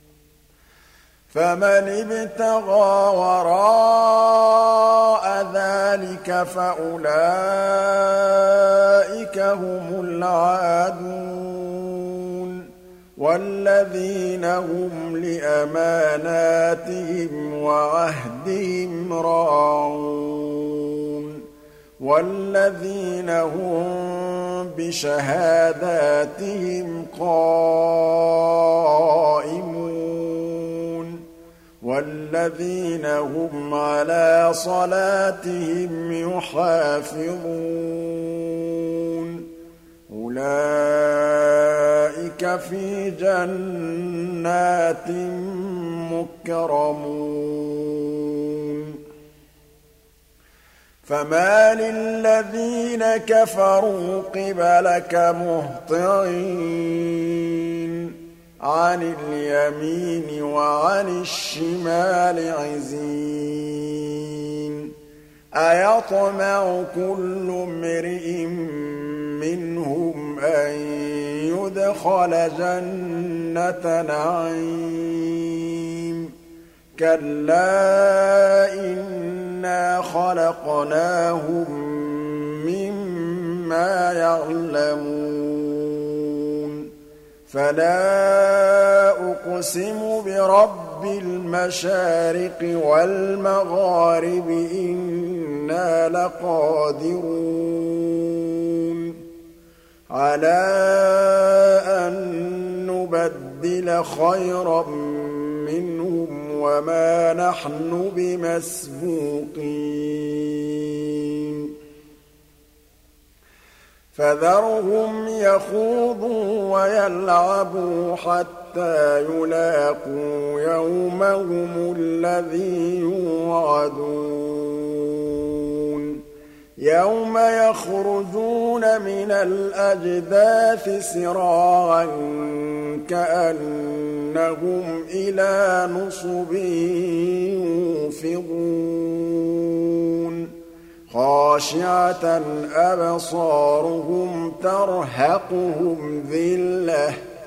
فَمَنِ ابْتَغَىٰ وَرَاءَ ذَٰلِكَ فَأُولَٰئِكَ هُمُ الْعَادُونَ وَالَّذِينَ هُمْ لِأَمَانَاتِهِمْ وَعَهْدِهِمْ رَاعُونَ وَالَّذِينَ هُم بِشَهَادَاتِهِمْ قَائِمُونَ وَالَّذِينَ هُمْ عَلَىٰ صَلَاتِهِمْ يُحَافِظُونَ. أُولَٰئِكَ فِي جَنَّاتٍ مُّكْرَمُونَ. فَمَالِ الَّذِينَ كَفَرُوا قِبَلَكَ مُهْطِعِينَ. عَنِ الْيَمِينِ وَعَنِ الشِّمَالِ عِزِينَ. أَيَطْمَعُ كُلُّ امْرِئٍ مِّنْهُمْ أَن يُدْخَلَ جَنَّةَ نَعِيمٍ. كَلَّا إِنَّا خَلَقْنَاهُم مِّمَّا يَعْلَمُونَ. فَلَا أُقْسِمُ بِرَبِّ الْمَشَارِقِ وَالْمَغَارِبِ إِنَّا لَقَادِرُونَ عَلَىٰ أَن نُّبَدِّلَ خَيْرًا مِّنْهُمْ وَمَا نَحْنُ بِمَسْبُوقِينَ فَذَرْهُمْ يَخُوضُوا وَيَلْعَبُوا حَتَّىٰ يُلَاقُوا يَوْمَهُمُ الَّذِي يُوعَدُونَ. يَوْمَ يَخْرُجُونَ مِنَ الْأَجْدَاثِ سِرَاعًا كَأَنَّهُمْ إِلَىٰ نُصُبٍ يُوفِضُونَ خَاشِعَةً أَبْصَارُهُمْ تَرْهَقُهُمْ ذِلَّةٌ ۚ.